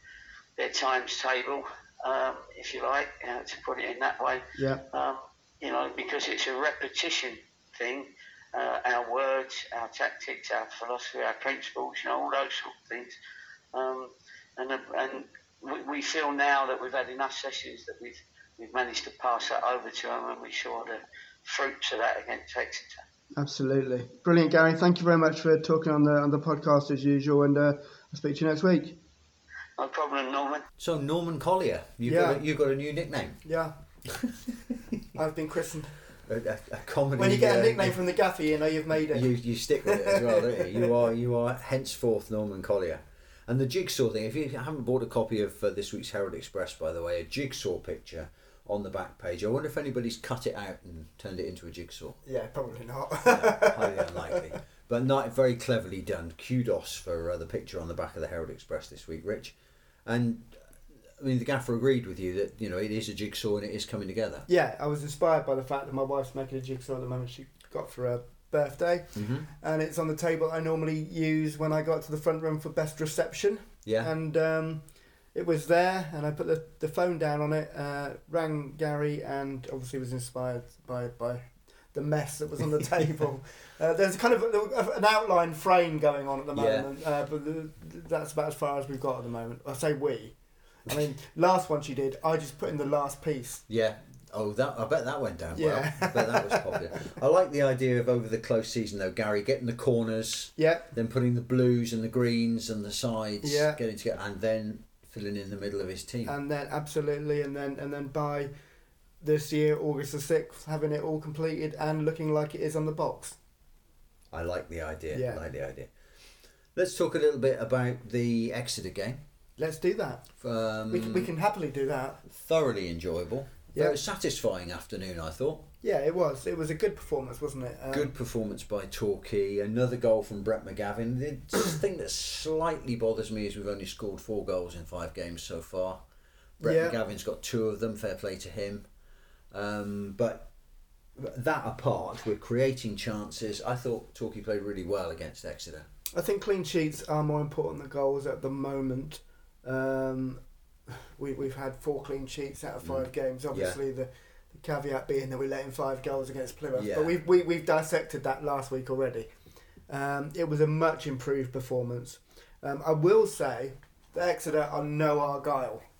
their times table, um, if you like, uh, to put it in that way. Yeah. Um, you know, because it's a repetition thing. Uh, our words, our tactics, our philosophy, our principles, you know, all those sort of things. Um, and uh, and we, we feel now that we've had enough sessions that we've we've managed to pass that over to them, and we saw the fruits of that against Exeter. Absolutely. Brilliant, Gary. Thank you very much for talking on the on the podcast as usual, and uh, I'll speak to you next week. No problem, Norman. So Norman Collier, you've, Yeah. got a, you've got a new nickname. Yeah. I've been christened. A, a, a comedy. When you get a uh, nickname from the gaffer, you know you've made it. you you stick with it as well, don't you? You are you are henceforth Norman Collier. And the jigsaw thing. If you haven't bought a copy of uh, this week's Herald Express, by the way, a jigsaw picture on the back page. I wonder if anybody's cut it out and turned it into a jigsaw. Yeah, probably not. Yeah, highly unlikely, but not very cleverly done. Kudos for uh, the picture on the back of the Herald Express this week, Rich. And I mean, the gaffer agreed with you that you know it is a jigsaw and it is coming together. yeah, I was inspired by the fact that my wife's making a jigsaw at the moment. She got for her birthday, Mm-hmm. and it's on the table I normally use when I go up to the front room for best reception. Yeah. And um, it was there, and I put the, the phone down on it, uh, rang Gary, and obviously was inspired by by the mess that was on the table. Uh, there's kind of a, an outline frame going on at the Yeah. moment, uh, but the, that's about as far as we've got at the moment. I say we. I mean, last one she did, I just put in the last piece Yeah. Oh, that I bet that went down Yeah. well. I bet that was popular. I like the idea of over the close season though, Gary getting the corners, Yeah, then putting the blues and the greens and the sides, Yeah. getting together, and then filling in the middle of his team. and then absolutely, and then and then by this year, August the sixth, having it all completed and looking like it is on the box. I like the idea. Yeah. I like the idea. Let's talk a little bit about the Exeter game. Let's do that. Um, We can, we can happily do that. thoroughly enjoyable. Yeah. Very satisfying afternoon, I thought. Yeah, it was. It was a good performance, wasn't it? Um, Good performance by Torquay. Another goal from Brett McGavin. The thing that slightly bothers me is we've only scored four goals in five games so far. Brett Yeah. McGavin's got two of them. Fair play to him. Um, but that apart, we're creating chances. I thought Torquay played really well against Exeter. I think clean sheets are more important than goals at the moment. Um, we, we've had four clean sheets out of five games. Obviously, the, the caveat being that we let in five goals against Plymouth. Yeah. But we've, we, we've dissected that last week already. Um, it was a much improved performance. Um, I will say that Exeter are no Argyle.